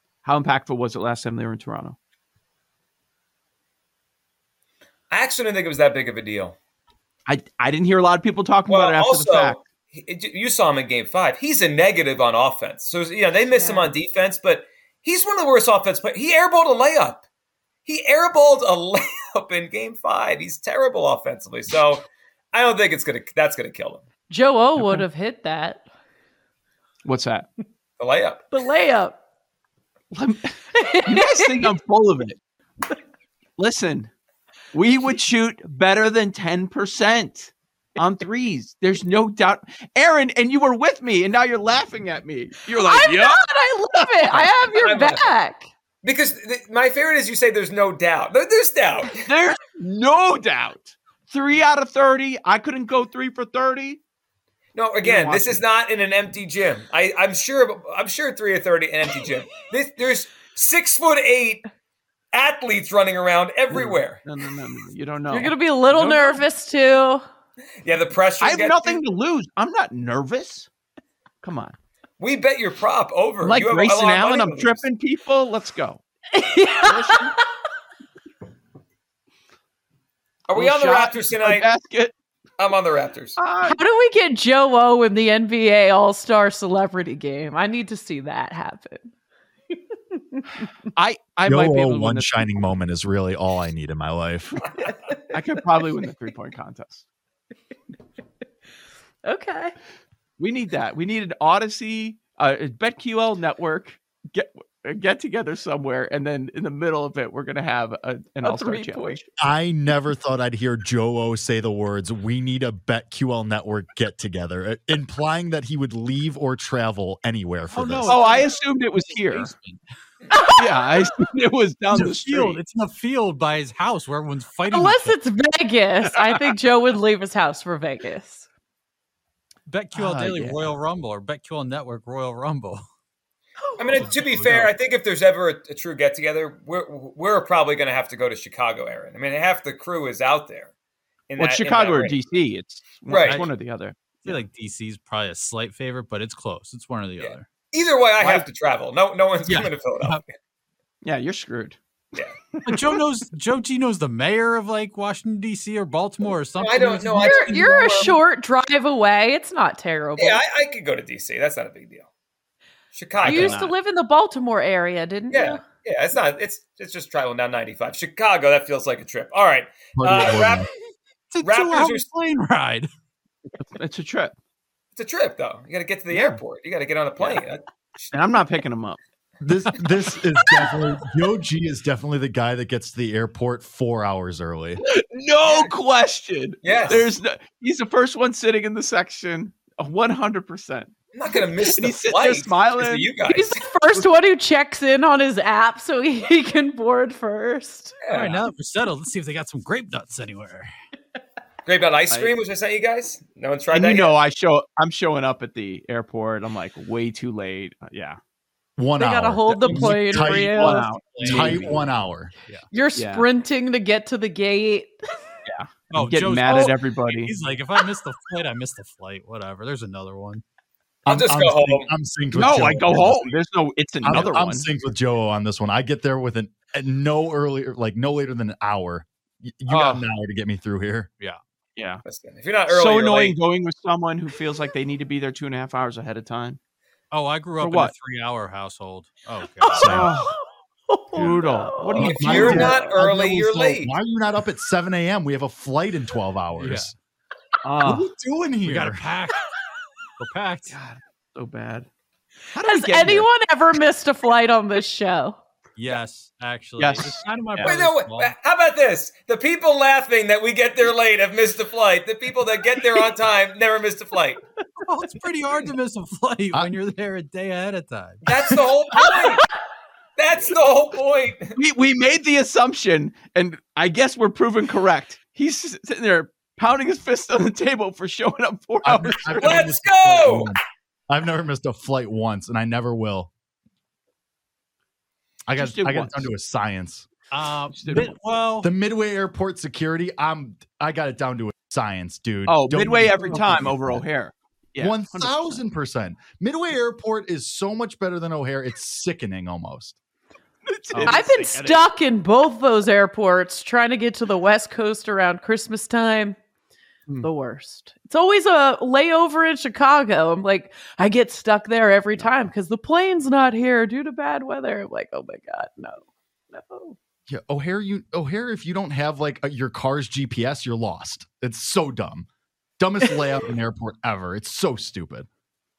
How impactful was it last time they were in Toronto? I actually didn't think it was that big of a deal. I I didn't hear a lot of people talking about it after the fact. he- it- you saw him in game five. He's a negative on offense. So, you know, they miss him Yeah. on defense, but he's one of the worst offense players. He airballed a layup. He airballed a layup in game five. He's terrible offensively. So I don't think it's going to, that's going to kill him. Joe O would have hit that. What's that? The layup. The layup. Lem- you guys think I'm full of it? Listen, we would shoot better than 10% on threes. There's no doubt. Aaron, and you were with me, and now you're laughing at me. You're like, I'm yeah. not. I love it. I have your I'm not. back. Because th- my favorite is you say there's no doubt. There- There's doubt. There's no doubt. Three out of 30. I couldn't go three for 30. No, again, You're this is not in an empty gym. I, I'm sure. I'm sure three or thirty in an empty gym. This, there's six foot eight athletes running around everywhere. No, no, no, no. You don't know. You're gonna be a little No, no. nervous too. Yeah, the pressure. I have gets nothing you. to lose. I'm not nervous. Come on. We bet your prop over. I'm like You have a Grayson lot of Allen. money I'm to lose. tripping people. Let's go. Are we on the Little shot, Uh, Raptors tonight? Basket. I'm on the Raptors. How do we get Joe O in the NBA All Star Celebrity Game? I need to see that happen. I I Yo, oh, oh, might be able to win one the shining moment is really all I need in my life. I could probably win the three point contest. Okay. We need that. We need an Odyssey, uh, a BetQL network get uh, get together somewhere, and then in the middle of it, we're gonna have a, an all star challenge. I never thought I'd hear Joe O say the words, we need a BetQL network get together, uh, implying that he would leave or travel anywhere for Oh, this. no, Oh, I assumed it was here. Yeah, I assumed it was down It's a the field. street. It's in a field by his house where everyone's fighting. Unless it's Vegas, I think Joe would leave his house for Vegas. BetQL Ah, Daily yeah. Royal Rumble or BetQL Network Royal Rumble. I mean, to be fair, I think if there's ever a, a true get together, we're we're probably going to have to go to Chicago, Aaron. I mean, half the crew is out there. In Well, that- it's in that Chicago or ring. DC. It's one, Right. it's one or the other. I feel like DC's probably a slight favorite, but it's close. It's one or the Yeah. other. Either way, I have to travel. No, no one's Yeah. coming to Philadelphia. Uh, Yeah, you're screwed. But Joe knows Joe G knows the mayor of like Washington D.C. or Baltimore or something. I don't He's- know. I You're, just- you're a short drive away. It's not terrible. Yeah, I, I could go to DC. That's not a big deal. Chicago. you used to live in the Baltimore area, didn't Yeah. you? Yeah, it's not. It's it's just traveling down 95. Chicago. That feels like a trip. All right. Oh, Party Uh, of Rap- one. It's a Raptors two-hour are- plane ride. It's a trip, It's a trip though. You got to get to the airport. You got to get on a plane. and I'm not picking them up. this this is definitely Joe G is definitely the guy that gets to the airport four hours early. No question. Yes. There's no, he's the first one sitting in the section. 100. percent I'm not gonna miss And the he's sitting flight. there because of smiling. You guys. He's the first one who checks in on his app so he can board first. Yeah. All right, now that we're settled, let's see if they got some grape nuts anywhere. Grape Nut ice I- cream, which I sent you guys. No one's tried and that. you yet? know, I show I'm showing up at the airport. I'm like way too late. uh, Yeah, One They hour. gotta hold the Tight plane one real. one hour. out. Tight one hour. You're Yeah. sprinting to get to the gate. Oh, Getting Joe's mad oh, at everybody. He's like, if I miss the flight, I miss the flight. Whatever. There's another one. I'll I'm- just I'm go synced- home. I'm synced with No, Joe I go on this. home. There's no. It's I'm, another I'm one. synced with Joe on this one. I get there with an at no earlier, like no later than an hour. Y- You got Oh. an hour to get me through here. yeah. Listen, if you're not early, so you're annoying late. going with someone who feels like they need to be there two and a half hours ahead of time. Oh, I grew For up in a what? three-hour household. Oh, God. Oh, brutal. What do you Like, If my you're dad- not my dad early, was you're like, late. Why are you not up at 7 a.m.? We have a flight in 12 hours. What Ah, are you doing we got here? to pack. We're packed. God, so bad. How did we Has get here? anyone ever missed a flight on this show? Yes, actually. Yes. It's kind of my Yeah. Wait, brother's no, fault. wait, how about this? The people laughing that we get there late have missed a flight. The people that get there on time never missed a flight. Well, it's pretty hard to miss a flight I- when you're there a day ahead of time. That's the whole point. That's the whole point. we we made the assumption, and I guess we're proven correct. He's sitting there pounding his fist on the table for showing up four I've- hours. I've early. never Oh, missed a flight Let's go! once. I've never missed a flight once, and I never will. I got Just do I got once. down to a science. Um, Just did mid- it. well, The Midway Airport security, I'm I got it down to a science, dude. Oh, Don't midway even every fucking time do over that. O'Hare. Yeah, One 100%. thousand percent. Midway Airport is so much better than O'Hare. It's sickening almost. It's- Oh. it's- I've been they get it. stuck in both those airports trying to get to the West Coast around Christmas time. Hmm. The worst. It's always a layover in Chicago. I'm like, I get stuck there every time because the plane's not here due to bad weather. I'm like, oh my God, no, no. Yeah, O'Hare, you O'Hare, if you don't have like a, your car's GPS, you're lost. It's so dumb. Dumbest layout in an airport ever. It's so stupid.